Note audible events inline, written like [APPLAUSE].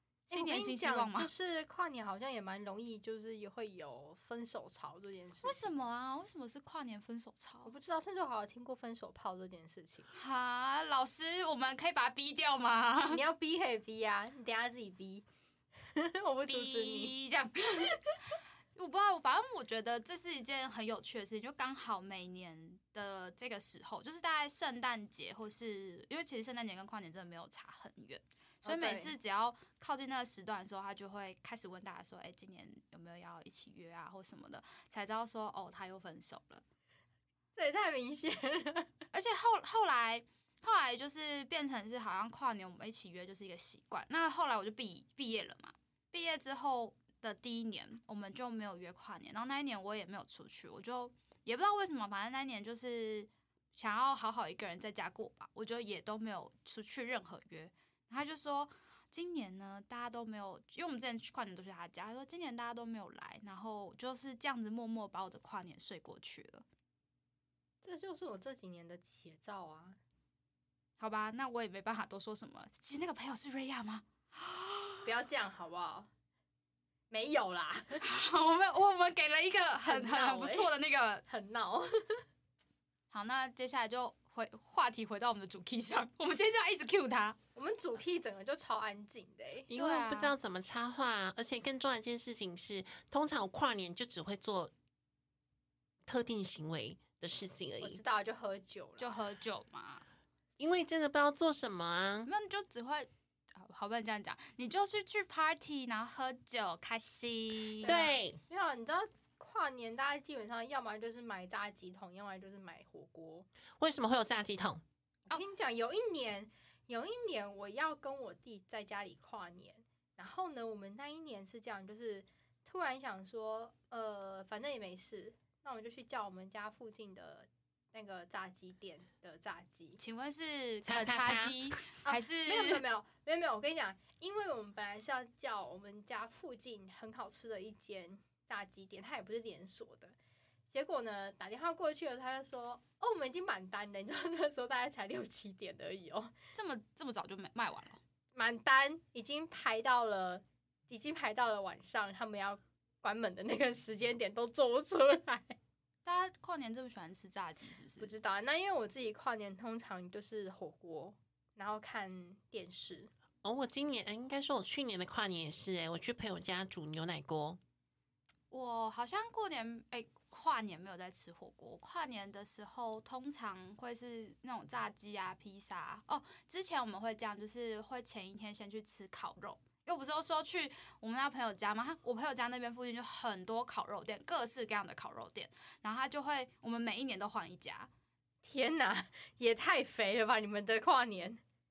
欸新年我跟新你希望讲，吗 [LAUGHS] 就？是跨年好像也蛮容易，就是也会有分手潮这件事。为什？么啊？为什么是跨年分手潮我？不知道，甚至我好像听过分手炮这件事 [LAUGHS] 情。哈，老师，我们可以把他逼掉吗？你要逼可以逼啊，你等一下自己逼， [LAUGHS] 我不阻止你。逼这样。 [LAUGHS] 我不知道，反正我觉得这是一件很有趣的事情，就刚好每年的这个时候，就是大概圣诞节或是因为其实圣诞节跟跨年真的没有差很远，所以哦对每次只要靠近那个时段的时候，他就会开始问大家说：“哎、今年有没有要一起约啊，或什么的？”才知道说哦，他又分手了。这也太明显了。 [LAUGHS] 而且后后来后来就是变成是好像跨年我们一起约就是一个习惯。那后来我就毕毕业了嘛，毕业之后的第一年我们就没有约跨年，然后那一年我也没有出去，我就也不知道为什么，反正那一年就是想要好好一个人在家过吧，我就也都没有出去任何约。他就说。今年呢，大家都没有，因为我们之前去跨年都去他家，他说今年大家都没有来，然后就是这样子默默把我的跨年睡过去了。这就是我这几年的写照啊！好吧，那我也没办法多说什么。其实那个朋友是瑞亚吗？ [LAUGHS] 不要这样好不好？没有啦， [LAUGHS] 我们我们给了一个很很很闹欸很不错的那个。很闹。 [LAUGHS] 好，那接下来就回话题回到我们的主 key 上，我们今天就要一直 cue 他。我们主 key 整个就超安静的、欸，因对为啊不知道怎么插话，而且更重要的一件事情是，通常我跨年就只会做特定行为的事情而我知已，道就喝酒了，就喝酒嘛，因为真的不知道做什么啊。没有你就只会。好好不能这样讲，你就是去 party，然后喝酒开心。对啊对，没有，你知道跨年大家基本上要么就是买炸鸡桶，要么就是买火锅。为什么会有炸鸡桶？我跟你讲，有一年，有一年我要跟我弟在家里跨年，然后呢，我们那一年是这样，就是突然想说，呃，反正也没事，那我们就去叫我们家附近的那个炸鸡店的炸鸡。请问是叉肯叉叉叉鸡还是啊没有没有没有没有没有，我跟你讲，因为我们本来是要叫我们家附近很好吃的一间炸鸡店，它也不是连锁的。结果呢，打电话过去了，他就说：“哦，我们已经满单了。”你知道那时候大概才六七点而已哦。这么这么早就卖卖完了？满单已经排到了，已经排到了晚上，他们要关门的那个时间点都做不出来。大家跨年这么喜欢吃炸鸡，是不是？不知道，啊那因为我自己跨年通常就是火锅，然后看电视。哦，我今年呃应该说，我去年的跨年也是诶、我去朋友家煮牛奶锅，我好像过年哎、跨年没有在吃火锅，跨年的时候通常会是那种炸鸡啊、披萨啊、哦。之前我们会这样，就是会前一天先去吃烤肉，因为我不是都说去我们那朋友家嘛，他我朋友家那边附近就很多烤肉店，各式各样的烤肉店，然后他就会我们每一年都换一家，天哪，也太肥了吧！你们的跨年